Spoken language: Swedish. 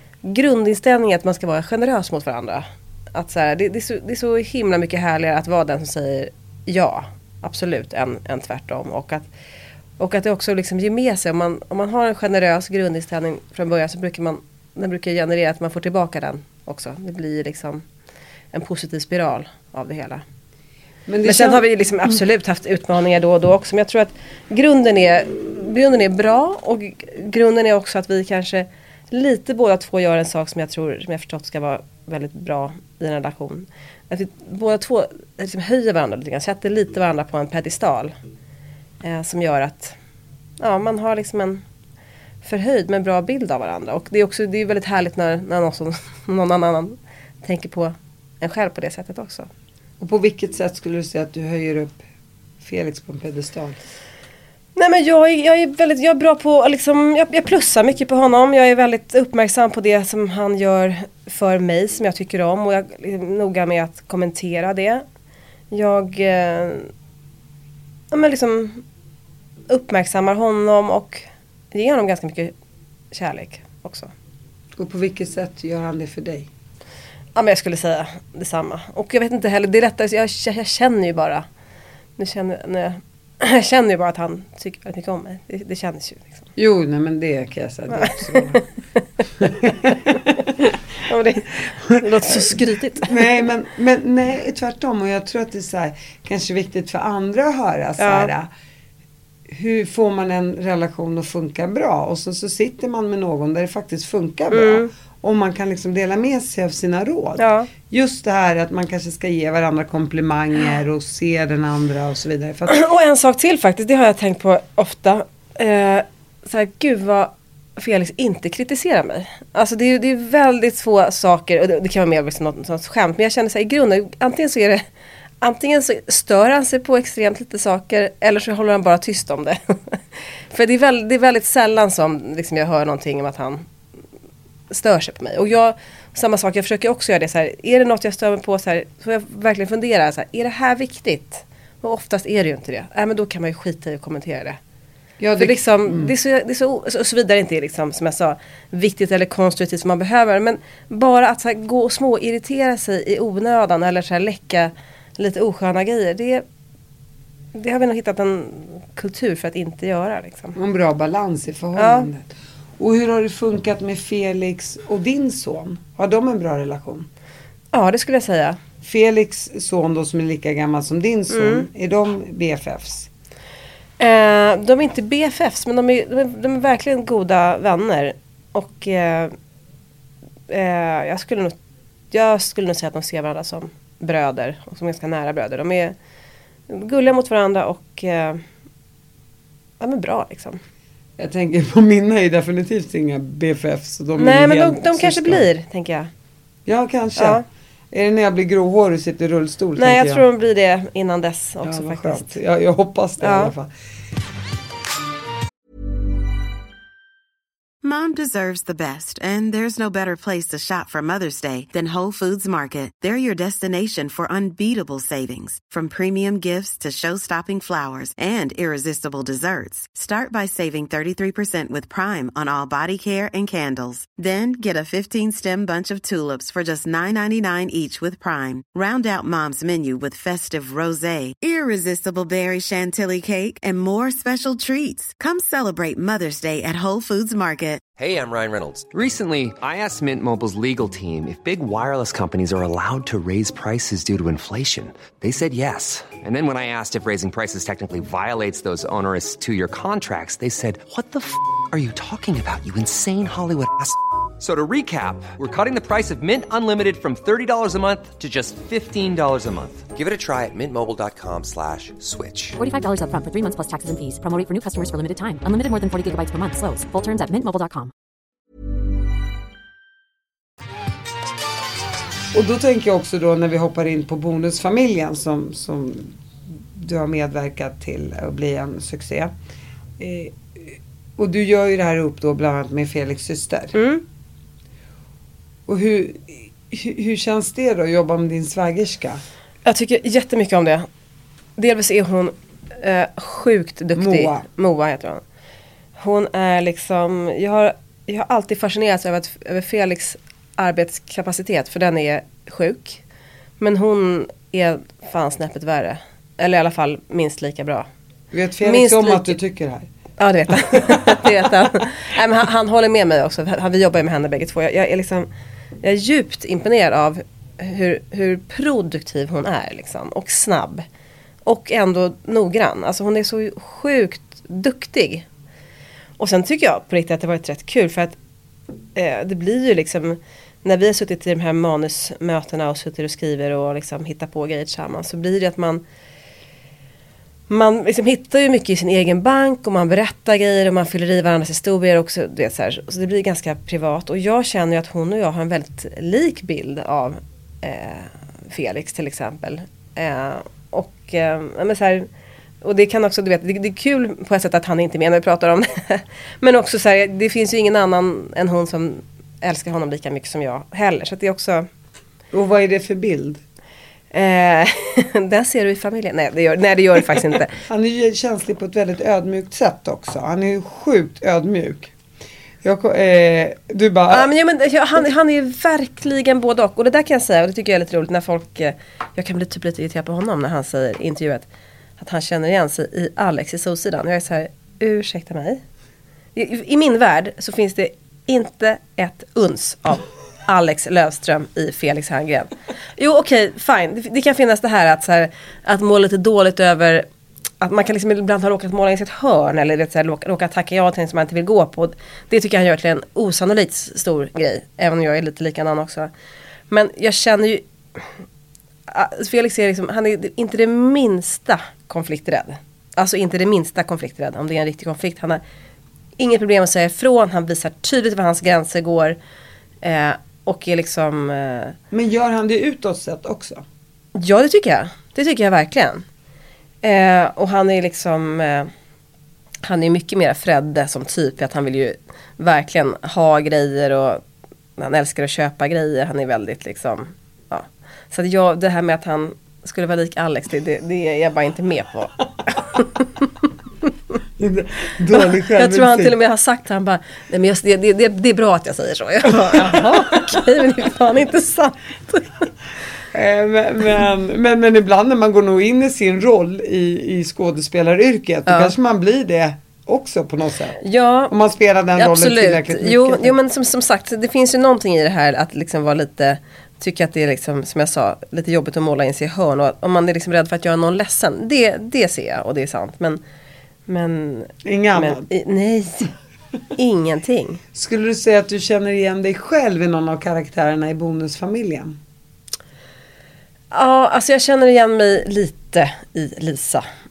grundinställningen är att man ska vara generös mot varandra. Att så här, det, det, är så, det är så himla mycket härligare att vara den som säger ja, absolut, än, än tvärtom. Och att, och att det också liksom ger med sig, om man, om man har en generös grundinställning från början så brukar man, den brukar generera att man får tillbaka den också. Det blir liksom en positiv spiral av det hela. Men, det Men sen känns- har vi liksom absolut haft utmaningar då och då också. Men jag tror att grunden är, grunden är bra och grunden är också att vi kanske lite båda två gör en sak som jag tror, som jag förstått ska vara väldigt bra i en relation. Att vi båda två liksom höjer varandra lite grann, sätter lite varandra på en pedestal. Eh, som gör att ja, man har liksom en förhöjd men bra bild av varandra. Och det är också det är väldigt härligt när, när någon, som, någon annan tänker på en själv på det sättet också. Och på vilket sätt skulle du säga att du höjer upp Felix på en pedestal? Nej men jag är, jag är väldigt, jag är bra på, liksom, jag, jag plussar mycket på honom. Jag är väldigt uppmärksam på det som han gör för mig som jag tycker om och jag är noga med att kommentera det. Jag eh, ja, men liksom uppmärksammar honom och ger honom ganska mycket kärlek också. Och på vilket sätt gör han det för dig? Ja men jag skulle säga detsamma. Och jag vet inte heller, det är lättare, jag, jag känner ju bara. Nu känner, jag, jag känner ju bara att han tycker väldigt mycket om mig. Det, det känns ju. Liksom. Jo, nej men det kan jag säga. Det. Ja, det, det låter så skrytigt. nej, men, men nej, tvärtom. Och jag tror att det är så här, kanske viktigt för andra att höra så Ja. här. hur får man en relation att funka bra? Och så, så sitter man med någon där det faktiskt funkar bra. Mm. Och man kan liksom dela med sig av sina råd. Ja. Just det här att man kanske ska ge varandra komplimanger och se den andra och så vidare. Att, Och en sak till faktiskt, det har jag tänkt på ofta. Eh, så här, gud vad Felix inte kritiserar mig. Alltså det är, det är väldigt få saker, och det, det kan vara mer liksom något, något skämt, men jag känner så här, i grunden, antingen så är det Antingen så stör han sig på extremt lite saker eller så håller han bara tyst om det. För det är, väl, det är väldigt sällan som liksom, jag hör någonting om att han stör sig på mig. Och jag, samma sak, jag försöker också göra det så här, är det något jag stör mig på så här, får jag verkligen fundera, så här, är det här viktigt? Och oftast är det ju inte det. Äh, men då kan man ju skita i att kommentera det. ja, För liksom, det är så, det är så, och så vidare inte är liksom, som jag sa, viktigt eller konstruktivt som man behöver. Men bara att så här, gå och småirritera sig i onödan eller så här, läcka lite osköna grejer. Det, det har vi nog hittat en kultur för att inte göra. Liksom. en bra balans i förhållandet. Och hur har det funkat med Felix och din son? Har de en bra relation? Ja, det skulle jag säga. Felix son då som är lika gammal som din son, Mm. är de BFFs? Eh, de är inte BFFs men de är, de är, de är verkligen goda vänner. Och eh, eh, jag, skulle nog, jag skulle nog säga att de ser varandra som bröder. Och som ganska nära bröder. De är gulliga mot varandra och eh, ja, men bra liksom. Jag tänker på mina är definitivt inga BFFs. så De Nej men de, de kanske syskon. blir, tänker jag. Ja, kanske. Ja. Är det när jag blir gråhårig och sitter i rullstol? Nej jag tänker tror de blir det innan dess också ja, faktiskt. skönt. Jag, jag hoppas det i Ja. alla fall. Mom deserves the best, and there's no better place to shop for Mother's Day than Whole Foods Market. They're your destination for unbeatable savings, from premium gifts to show-stopping flowers and irresistible desserts. Start by saving 33% with Prime on all body care and candles. Then get a 15-stem bunch of tulips for just $9.99 each with Prime. Round out Mom's menu with festive rosé, irresistible berry chantilly cake, and more special treats. Come celebrate Mother's Day at Whole Foods Market. Hey, I'm Ryan Reynolds. Recently, I asked Mint Mobile's legal team if big wireless companies are allowed to raise prices due to inflation. They said yes. And then when I asked if raising prices technically violates those onerous two year contracts, they said, What the f are you talking about, you insane Hollywood ass? So to recap, we're cutting the price of Mint Unlimited from $30 a month to just $15 a month. Give it a try at mintmobile.com slash switch. $45 upfront for three months plus taxes and fees. Promo rate for new customers for limited time. Unlimited more than 40 gigabytes per month. Slows. Full terms at mintmobile.com. Och då tänker jag också då när vi hoppar in på Bonusfamiljen som, som du har medverkat till att bli en succé. Eh, och du gör ju det här upp då bland annat med Felix syster. Mm. Och hur, hur, hur känns det då att jobba med din svägerska? Jag tycker jättemycket om det. Delvis är hon eh, sjukt duktig. Moa. Moa heter hon. Hon är liksom, jag har, jag har alltid fascinerats över, att, över Felix arbetskapacitet för den är sjuk. Men hon är fan snäppet värre. Eller i alla fall minst lika bra. Vet Felix Minst om lika- att du tycker det här? Ja det vet han. det vet han. Nej, men han, han håller med mig också. Han, vi jobbar ju med henne bägge två. Jag, jag, är liksom, jag är djupt imponerad av hur, hur produktiv hon är. Liksom, och snabb. Och ändå noggrann. Alltså hon är så sjukt duktig. Och sen tycker jag på riktigt att det varit rätt kul. För att eh, det blir ju liksom när vi har suttit i de här manusmötena och suttit och skriver och liksom hittar på grejer tillsammans. Så blir det att man man liksom hittar ju mycket i sin egen bank och man berättar grejer och man fyller i varandras historier också. Du vet, så, här, så det blir ganska privat. Och jag känner ju att hon och jag har en väldigt lik bild av eh, Felix till exempel. Eh, och, eh, men så här, och det kan också, du vet, det, det är kul på ett sätt att han inte är med när vi pratar om det. Men också så här, det finns ju ingen annan än hon som älskar honom lika mycket som jag heller. Så att det är också Och vad är det för bild? Eh, den ser du i familjen. Nej det, gör, nej, det gör det faktiskt inte. Han är ju känslig på ett väldigt ödmjukt sätt också. Han är ju sjukt ödmjuk. Jag, eh, du bara, Ja, men, ja, men, han, han är verkligen både och. Och det där kan jag säga, och det tycker jag är lite roligt när folk, eh, jag kan bli typ lite irriterad på honom när han säger i intervjuet att han känner igen sig i Alex i Solsidan. Jag är så här, ursäkta mig. I, I min värld så finns det inte ett uns av Alex Lövström i Felix Herngren. Jo okej, fine. Det, det kan finnas det här att, så här, att må lite dåligt över att man kan liksom ibland ha råkat måla in sitt hörn eller vet, så här, råka, tacka ja till en som man inte vill gå på. Det tycker jag han gör till en osannolikt stor grej. Även om jag är lite likadan också. Men jag känner ju ah, Felix är liksom, han är inte det minsta konflikträdd. Alltså inte det minsta konflikträdd om det är en riktig konflikt. Han har inget problem att säga ifrån, han visar tydligt var hans gränser går. Eh, och är liksom... Eh, Men gör han det utåt sett också? ja det tycker jag. Det tycker jag verkligen. Eh, och han är liksom... Eh, han är mycket mer Fredde som typ. För att han vill ju verkligen ha grejer och han älskar att köpa grejer. Han är väldigt liksom... Ja. Så jag, det här med att han skulle vara lik Alex, det, det, det är jag bara inte med på. Dålig Jag tror han till och med har sagt han bara, nej men jag, det, det, det, är bra att jag säger så. Jag bara, jaha okej men det är fan inte sant. Eh, Men, men, men, men ibland när man går nog in i sin roll i, i skådespelaryrket, då Ja. kanske man blir det också på något sätt. Ja, Om man spelar den rollen absolut. tillräckligt mycket. Jo, jo men som, som sagt, det finns ju någonting i det här att liksom vara lite Tycka att det är liksom, som jag sa, lite jobbigt att måla in sig i hörn och om man är liksom rädd för att göra någon ledsen. Det, det ser jag och det är sant. Men, men, men annat. i, nej, ingenting. Skulle du säga att du känner igen dig själv i någon av karaktärerna i Bonusfamiljen? Ja, alltså jag känner igen mig lite i Lisa.